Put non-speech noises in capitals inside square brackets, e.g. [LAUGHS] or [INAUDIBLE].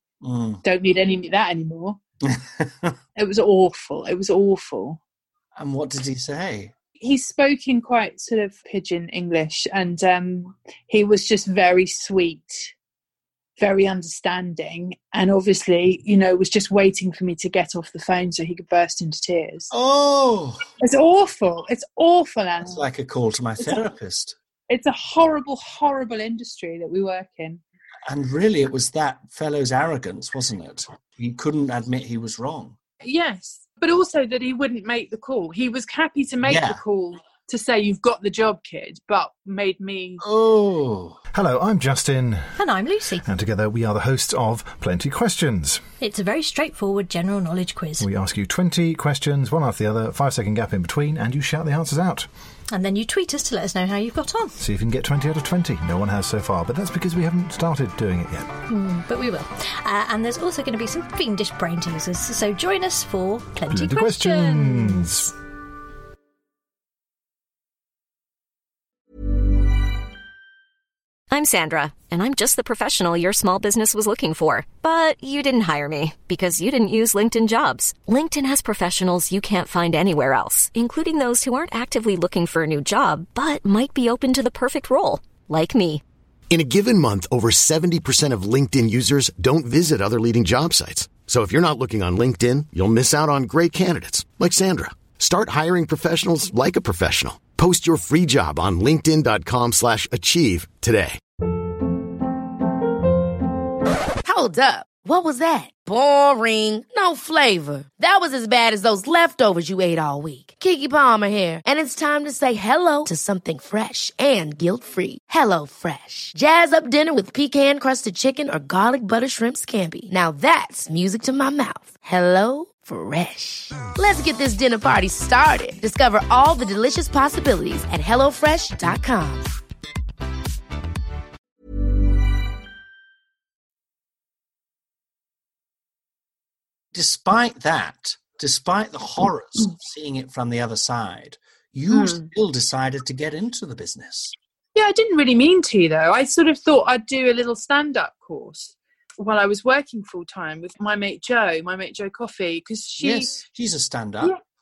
Mm. [LAUGHS] don't need any of that anymore it was awful it was awful and what did he say? he spoke in quite sort of pigeon english and um, he was just very sweet very understanding and obviously you know was just waiting for me to get off the phone so he could burst into tears Oh, it's awful it's awful Anna. that's like a call to my Um, It's- therapist. it's a horrible horrible industry that we work in And really, it was that fellow's arrogance, wasn't it? He couldn't admit he was wrong. Yes, but also that he wouldn't make the call. He was happy to make Yeah. the call to say you've got the job, kid, but made me. Oh, Hello, I'm Justin, And I'm Lucy. and together we are the hosts of Plenty Questions. It's a very straightforward general knowledge quiz. We ask you 20 questions, one after the other, five second gap in between, and you shout the answers out. And then you tweet us to let us know how you've got on. See if you can get 20 out of 20. No one has so far, but that's because we haven't started doing it yet. Hmm, but we will. Uh, and there's also going to be some fiendish brain teasers. So join us for plenty, Plenty questions. questions. I'm Sandra, and I'm just the professional your small business was looking for. But you didn't hire me because you didn't use LinkedIn jobs. LinkedIn has professionals you can't find anywhere else, including those who aren't actively looking for a new job but might be open to the perfect role, like me. In a given month, over 70% of LinkedIn users don't visit other leading job sites. So if you're not looking on LinkedIn, you'll miss out on great candidates like Sandra. Start hiring professionals like a professional. Post your free job on linkedin.com/achieve slash achieve today. Hold up. What was that? Boring. No flavor. That was as bad as those leftovers you ate all week. Kiki Palmer here, and it's time to say hello to something fresh and guilt-free. Hello Fresh. Jazz up dinner with pecan-crusted chicken or garlic butter shrimp scampi. Now that's music to my mouth. Hello Fresh. Let's get this dinner party started. Discover all the delicious possibilities at hellofresh.com. despite that, despite the horrors of seeing it from the other side, you Hmm. still decided to get into the business. Yeah, I didn't really mean to though. I sort of thought I'd do a little stand up course while I was working full time with my mate Joe, my mate Joe Coffee, because she yes, she's a stand up. Yeah.